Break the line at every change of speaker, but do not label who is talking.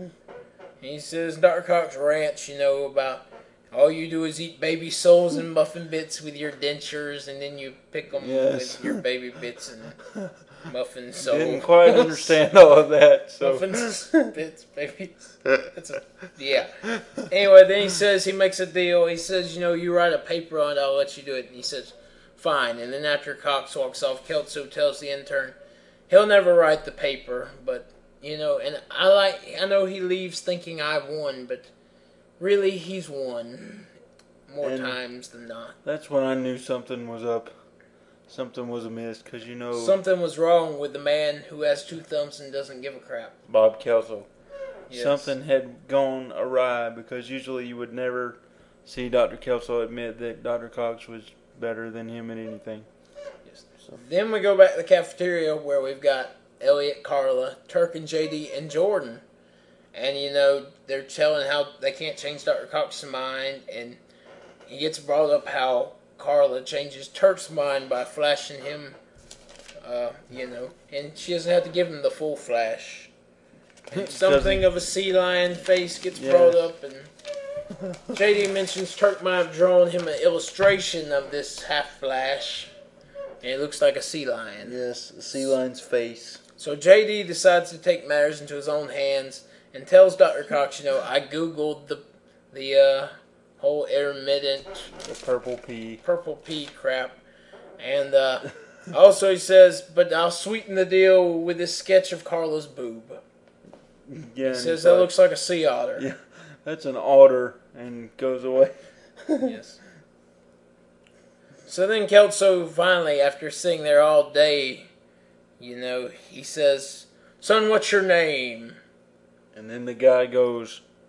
He says, Dr. Cox rants, you know, about All you do is eat baby soles and muffin bits with your dentures, and then you pick them
Yes.
with your baby bits and muffin soles.
Didn't quite understand all of that. So
Muffin bits, baby. That's a, yeah. Anyway, then he says he makes a deal. He says, you know, you write a paper on it, I'll let you do it. And he says, fine. And then after Cox walks off, Kelso tells the intern he'll never write the paper, but you know, and I like I know he leaves thinking I've won, but really he's won more
And-
times than not.
that's when I knew something was up. Something was amiss because you know
Something was wrong with the man who has two thumbs and doesn't give a crap.
Bob Kelso.
Yes.
Something had gone awry because usually you would never see Dr. Kelso admit that Dr. Cox was better than him at anything.
Yes.
So-
Then we go back to the cafeteria where we've got Elliot, Carla, Turk, and JD, and Jordan. And you know they're telling how they can't change Dr. Cox's mind, and he gets brought up how Carla changes Turk's mind by flashing him. Uh, you know, and she doesn't have to give him the full flash. And something of a sea lion face gets
Yes.
brought up, and JD mentions Turk might have drawn him an illustration of this half flash. And it looks like a sea lion.
Yes, sea lion's face.
So JD decides to take matters into his own hands and tells Dr. Cox, you know, I googled the the uh, whole intermittent
The purple pea.
purple pea crap. And uh, also he says, but I'll sweeten the deal with this sketch of Carla's boob.
Yeah, and
He
he's
says that
like,
looks like a sea otter.
Yeah, that's an otter and goes away.
yes. So then Kelso finally, after sitting there all day, you know, he says, Son, what's your name?
And then the guy goes,